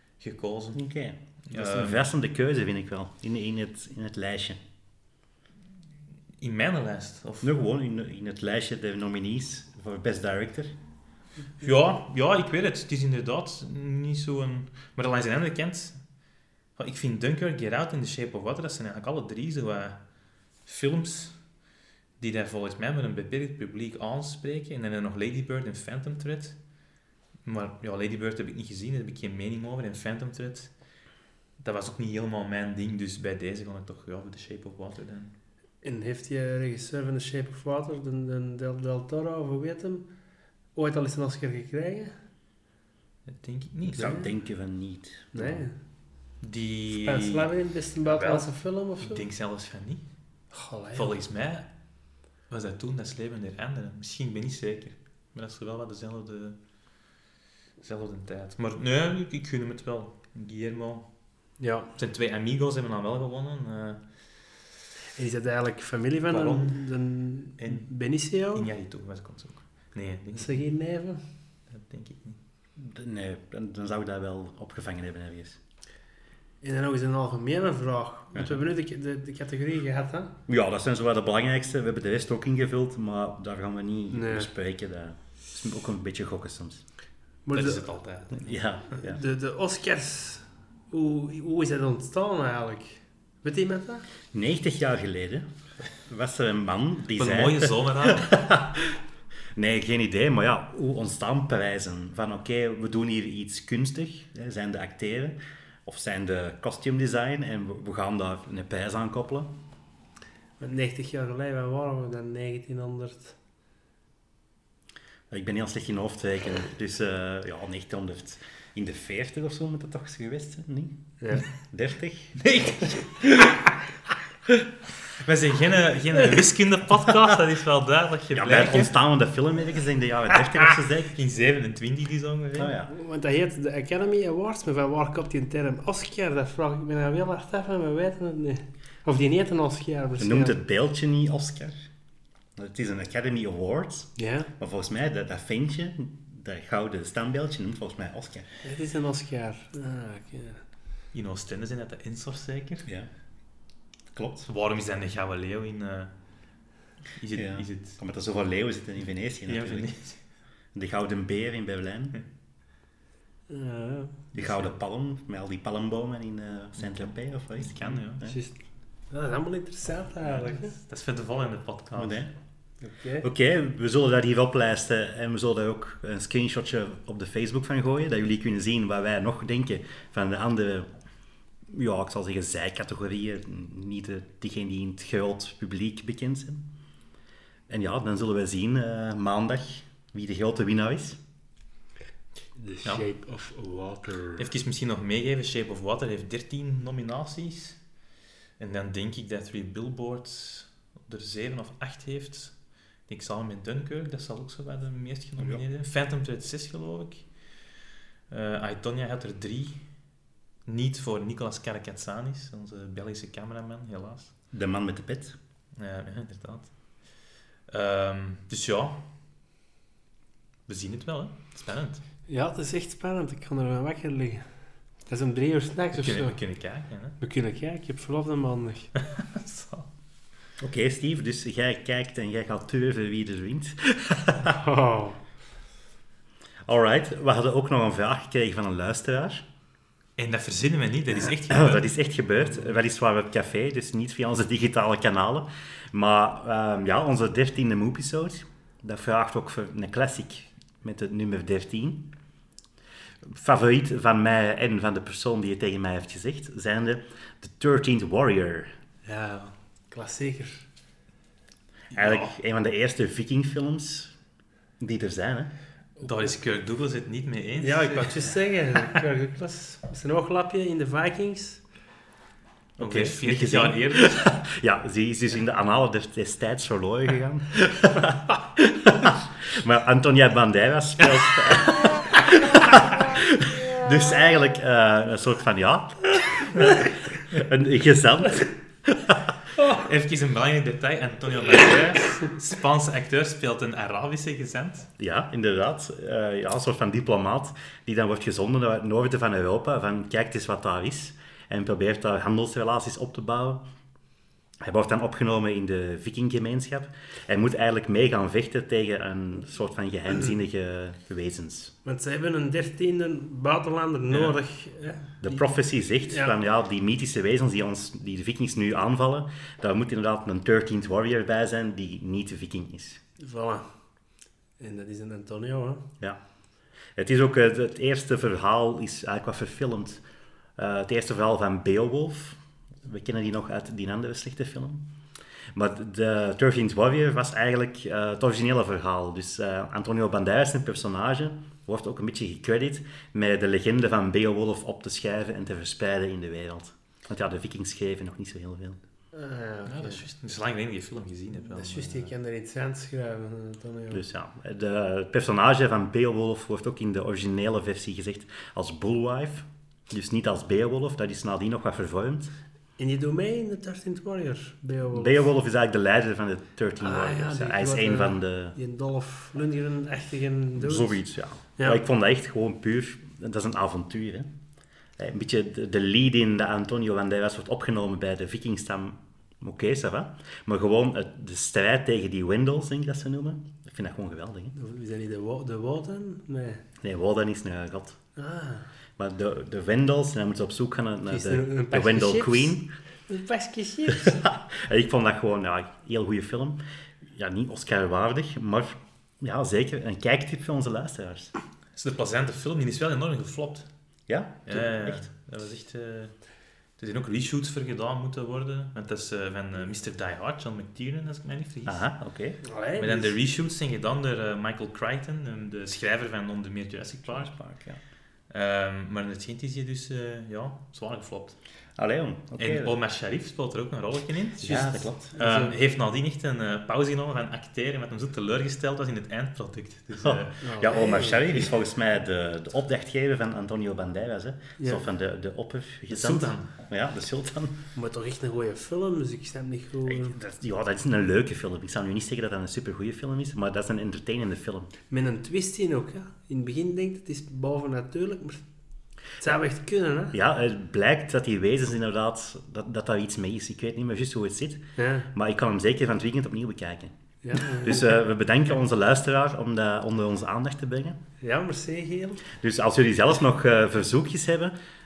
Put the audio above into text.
gekozen. Oké. Dat is Ehm, een verrassende keuze, vind ik wel, in, in, het, in het lijstje. in mijn lijst. Of... Nu gewoon in, in het lijstje de nominees voor Best Director. Ja, ja, ik weet het. Het is inderdaad niet zo'n... Maar langs de andere kant... ja, Ik vind Dunkirk, Get Out en The Shape of Water, dat zijn eigenlijk alle drie zo wat films die daar volgens mij met een beperkt publiek aanspreken. En dan heb je nog Lady Bird en Phantom Thread. Maar ja, Lady Bird heb ik niet gezien, daar heb ik geen mening over. En Phantom Thread... Dat was ook niet helemaal mijn ding, dus bij deze kon ik toch ja, voor The Shape of Water dan. En heeft die regisseur van The Shape of Water, de, de Del, Del Toro, of hoe weet hem, ooit al eens een Oscar gekregen? Dat denk ik Ik niet. zou hè. denken van niet. Nee. Die... Van Slavin, beste buitenlandse film of zo? Ik denk zelfs van niet. Ah, Goh, Volgens mij was dat toen dat Sleven der Anderen. Misschien ik ben ik niet zeker. Maar dat is wel wat dezelfde, dezelfde tijd. Maar nee, ik, ik gun hem het wel. Guillermo. Ja. Zijn twee amigos hebben dan wel gewonnen. eh En is dat eigenlijk familie van Waarom? een, een En- Benicio? Oh. Iñárritu was ik ons ook. Nee, denk Dat ik, zijn geen neven. dat denk ik niet. D- Nee, dan, dan zou ik dat wel opgevangen hebben ergens. En dan nog eens een algemene vraag. Want we hebben nu de, de, de categorie gehad, hè? Ja, dat zijn zo wel de belangrijkste. We hebben de rest ook ingevuld, maar daar gaan we niet Nee. bespreken. Dat is ook een beetje gokken soms. Maar dat is de, het altijd. Ja, ja. de, de Oscars, hoe, hoe is dat ontstaan eigenlijk? Weet iemand dat? 90 jaar geleden was er een man die Wat zei... een mooie zomer aan. Nee, geen idee. Maar ja, hoe ontstaan prijzen? Van oké, we doen hier iets kunstig. Hè, zijn de acteren of zijn de costume design en we, we gaan daar een prijs aan koppelen. Want 90 jaar geleden, waar waren we dan? 1900? Ik ben heel slecht in hoofdrekenen. Dus eh ja, 1900 in de 40 of zo moet dat toch geweest zijn, niet? Ja. 30? Wij zijn geen, eh, geen wiskundepodcast, dat is wel duidelijk Ja, bij gebleken. het ontstaan van de film ergens in de jaren 30 of zo, zeg ik. in 27 is ongeveer. Nou ja. Want dat heet de Academy Awards, maar van waar komt die term Oscar? Dat vraag ik me nou heel hard af en we weten het niet. Of die heet een Oscar Ze noemt waarschijnlijk. het deeltje niet Oscar. Het is een Academy Award. Ja, Maar volgens mij, dat, dat ventje, dat gouden standbeeldje, noemt volgens mij Oscar. het is een Oscar. Ah, oké. In Oostende zijn dat de Insof zeker. Ja. Klopt. Waarom is dat een gouden leeuw in... eh, is het... Ja. Is het Omdat er zoveel leeuwen zitten in Venetië ja, natuurlijk. vind ik. De Gouden Beer in Berlijn. Ja, De Gouden Palm, met al die palmbomen in eh, Saint-Tropez of wat is het? Kan, ja. Ja. juist. Dat is allemaal interessant eigenlijk. hè. Dat is voor de volgende Goed, podcast. hè? Oké. Oké, we zullen dat hier oplijsten en we zullen daar ook een screenshotje op de Facebook van gooien, dat jullie kunnen zien wat wij nog denken van de andere, ja, ik zal zeggen zijcategorieën, niet de, diegenen die in het groot publiek bekend zijn. En ja, dan zullen we zien eh, maandag wie de grote winnaar is. The Ja. shape of water. Even misschien nog meegeven, Shape of Water heeft 13 nominaties. En dan denk ik dat Three Billboards er 7 of 8 heeft. Ik denk samen met Dunkirk, dat zal ook zo bij de meest genomineerden. zijn. Phantom Thread 6 geloof ik. Eh Aitonia had er 3. Niet voor Nicolas Karakatsanis, onze Belgische cameraman, helaas. De man met de pet. Ja, ja, inderdaad. Ehm, dus ja, we zien het wel, hè. Spannend. Ja, het is echt spannend. Ik kan er van wakker liggen. Dat is om drie uur s'nachts We of kunnen, zo. we kunnen kijken, hè. We kunnen kijken. Ik heb verlof de maandag. Zo. Oké, Steve, dus jij kijkt en jij gaat turven wie er wint. Oh. Alright, we hadden ook nog een vraag gekregen van een luisteraar. Oh, En dat verzinnen we niet, dat is echt gebeurd. Dat is echt gebeurd. Weliswaar op café, dus niet via onze digitale kanalen. Maar ehm, ja, onze dertiende Moepisode, dat vraagt ook voor een classic met het nummer 13. Favoriet van mij en van de persoon die het tegen mij heeft gezegd, zijn de The 13th Warrior. Ja, klassieker. Eigenlijk een van de eerste vikingfilms die er zijn, hè. Daar is Kirk Douglas het niet mee eens. Ja, ik wou het juist zeggen. Kirk Douglas met zijn ooglapje in de Vikings. Oké, niet 40 gezien. jaar eerder. Ja, ze is dus in de analen des- destijds verloren gegaan. maar Antonia Banderas speelt... dus eigenlijk eh, een soort van, ja... een gezant. Even een belangrijk detail. Antonio Banderas, Spaanse acteur, speelt een Arabische gezant. Ja, inderdaad. Eh, ja, een soort van diplomaat die dan wordt gezonden naar het noorden van Europa. Van kijk eens wat daar is. En probeert daar handelsrelaties op te bouwen. Hij wordt dan opgenomen in de vikinggemeenschap. Hij moet eigenlijk mee gaan vechten tegen een soort van geheimzinnige wezens. Want ze hebben een dertiende buitenlander nodig. Hè? De prophecy zegt Ja. van ja, die mythische wezens die, ons, die de vikings nu aanvallen, daar moet inderdaad een 13th warrior bij zijn die niet de viking is. Voilà. En dat is een Antonio, hè. Ja. Het is ook eh, het, eerste verhaal is eigenlijk wat verfilmd. Eh, het eerste verhaal van Beowulf. We kennen die nog uit die andere slechte film. Maar de 13th Warrior was eigenlijk eh, het originele verhaal. Dus eh, Antonio Banderas, zijn personage, wordt ook een beetje gecredit met de legende van Beowulf op te schrijven en te verspreiden in de wereld. Want ja, de vikings schreven nog niet zo heel veel. Ah, ja, oké. Ja, dat is juist. Het is lang geleden dat je die film gezien hebt. wel, Dat is juist, maar, eh, je kan er iets aan schrijven. eh, Dan, ja. Dus ja, de, het personage van Beowulf wordt ook in de originele versie gezegd als Bullwife. Dus niet als Beowulf, dat is nadien nog wat vervormd. En je doet mee in de 13th Warrior, Beowulf. Beowulf is eigenlijk de leider van de 13 Ah, Warriors. ja, die hij is wordt, een eh, van de... Die Dolph Lundgren-achtige dude. Zoiets, ja. Ja. Maar ik vond dat echt gewoon puur... Dat is een avontuur, hè. Eh, Een beetje de, de lead-in dat Antonio Banderas wordt opgenomen bij de vikingstam. Oké, ça va. Maar gewoon het, de strijd tegen die Wendels, denk ik dat ze noemen. Ik vind dat gewoon geweldig, hè. Of Is dat niet de, wo de Woden? Nee. Nee, Wodan is een god. Ah, Maar de, de Wendels, en dan moeten ze op zoek gaan naar, naar Is de, er een de pakje Wendell chips? Queen. een pakje chips. En ik vond dat gewoon ja, een heel goede film. Ja, niet Oscar-waardig, maar ja, zeker een kijktip voor onze luisteraars. Het is een plezante film, die is wel enorm geflopt. Ja? Ja, ja, ja. Dat was echt... eh, Er zijn ook reshoots voor gedaan moeten worden. Want dat is eh, van eh, Mr. Die Hard, John McTiernan, als ik mij niet vergis. Aha, oké. Allee, Maar dan de dus- reshoots zijn gedaan door eh, Michael Crichton, eh, de schrijver van onder meer Jurassic Park. Park, ja. Ehm, maar in het schijnt is hij dus eh, ja, zwaar geflopt. Allee, jong. Oké. En Omar Sharif speelt er ook een rolletje in. Ja, dat klopt. Ehm, Zo. heeft nadien echt een eh, pauze genomen van acteren, met hem zo teleurgesteld was in het eindproduct. Dus, eh, Oh. Allee. Ja, Omar Sharif is volgens mij de, de opdrachtgever van Antonio Banderas. Hè. Ja. Zo van de, de oppergezant. sultan. Ja, de sultan. Maar toch echt een goede film, dus ik snap niet goed. Ik- dat, ja, dat is een leuke film. Ik zou nu niet zeggen dat dat een supergoeie film is, maar dat is een entertainende film. Met een twist in ook, hè. In het begin denk ik, het is bovennatuurlijk, maar het zou echt kunnen, hè. Ja, het blijkt dat die wezens inderdaad, dat, dat daar iets mee is. Ik weet niet meer juist hoe het zit, Ja, maar ik kan hem zeker van het weekend opnieuw bekijken. ja. Dus eh, we bedanken onze luisteraar om dat onder onze aandacht te brengen. ja merci, Geel. Dus als jullie zelf nog eh, verzoekjes hebben,